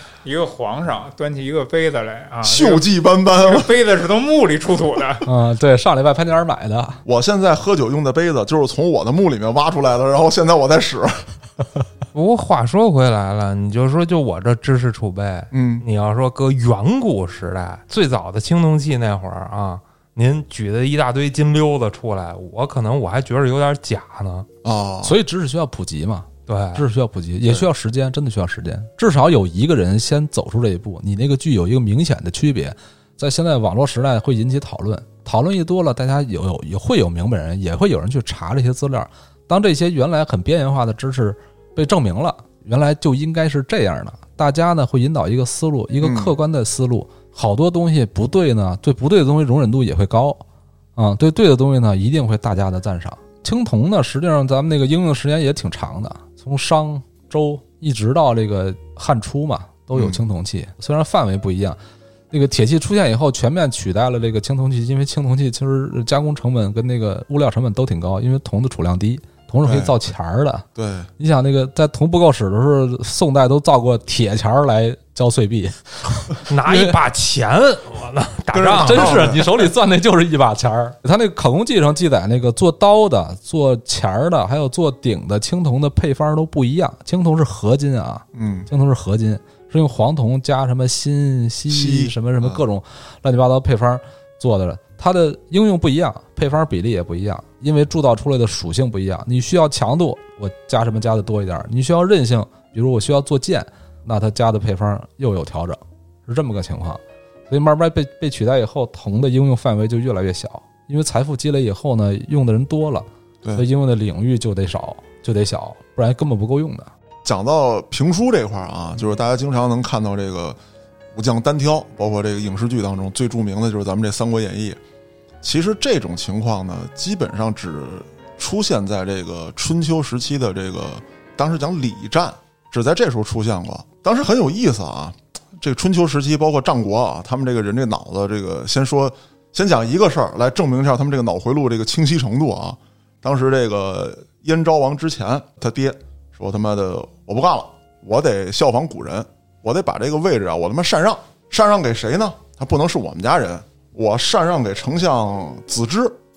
一个皇上端起一个杯子来啊，锈迹斑这个斑。杯子是从墓里出土的，嗯，对，上礼拜潘家园买的，我现在喝酒用的杯子就是从我的墓里面挖出来的，然后现在我在使。不过话说回来了，你就说就我这知识储备，嗯，你要说搁远古时代最早的青铜器那会儿啊，您举的一大堆金溜子出来，我可能我还觉着有点假呢。啊，所以知识需要普及嘛，对，知识需要普及，也需要时间，真的需要时间。至少有一个人先走出这一步，你那个剧有一个明显的区别，在现在网络时代会引起讨论，讨论一多了，大家有有也会有明白人，也会有人去查这些资料。当这些原来很边缘化的知识被证明了，原来就应该是这样的，大家呢会引导一个思路，一个嗯客观的思路。好多东西不对呢，对不对的东西容忍度也会高，啊、对对的东西呢一定会大家的赞赏。青铜呢，实际上咱们那个应用时间也挺长的，从商周一直到这个汉初嘛，都有嗯青铜器。虽然范围不一样，那个铁器出现以后，全面取代了这个青铜器，因为青铜器其实加工成本跟那个物料成本都挺高，因为铜的储量低，铜是可以对造钱儿的。对，你想那个在铜不够使的时候，宋代都造过铁钱儿来交碎币，拿一把钱，我呢打仗真仗是你手里攥那就是一把钱儿。他那个考工记上记载，那个做刀的、做钱儿的，还有做鼎的青铜的配方都不一样。青铜是合金啊，嗯，青铜是合金，是用黄铜加什么锌、硒硒什么什么嗯各种乱七八糟配方做的了。它的应用不一样，配方比例也不一样，因为铸造出来的属性不一样。你需要强度，我加什么加的多一点儿；你需要韧性，比如我需要做剑，那它加的配方又有调整，是这么个情况。所以慢慢被被取代以后，铜的应用范围就越来越小，因为财富积累以后呢，用的人多了，对所以应用的领域就得少，就得小，不然根本不够用的。讲到评书这块儿啊，就是大家经常能看到这个武将单挑，包括这个影视剧当中最著名的就是咱们这《三国演义》。其实这种情况呢，基本上只出现在这个春秋时期的这个，当时讲礼战，只在这时候出现过。当时很有意思啊，这个春秋时期，包括战国啊，他们这个人这脑子，这个先说先讲一个事儿来证明一下他们这个脑回路这个清晰程度啊。当时这个燕昭王之前，他爹说他妈的我不干了，我得效仿古人，我得把这个位置啊，我他妈禅让，禅让给谁呢？他不能是我们家人，我禅让给丞相子之，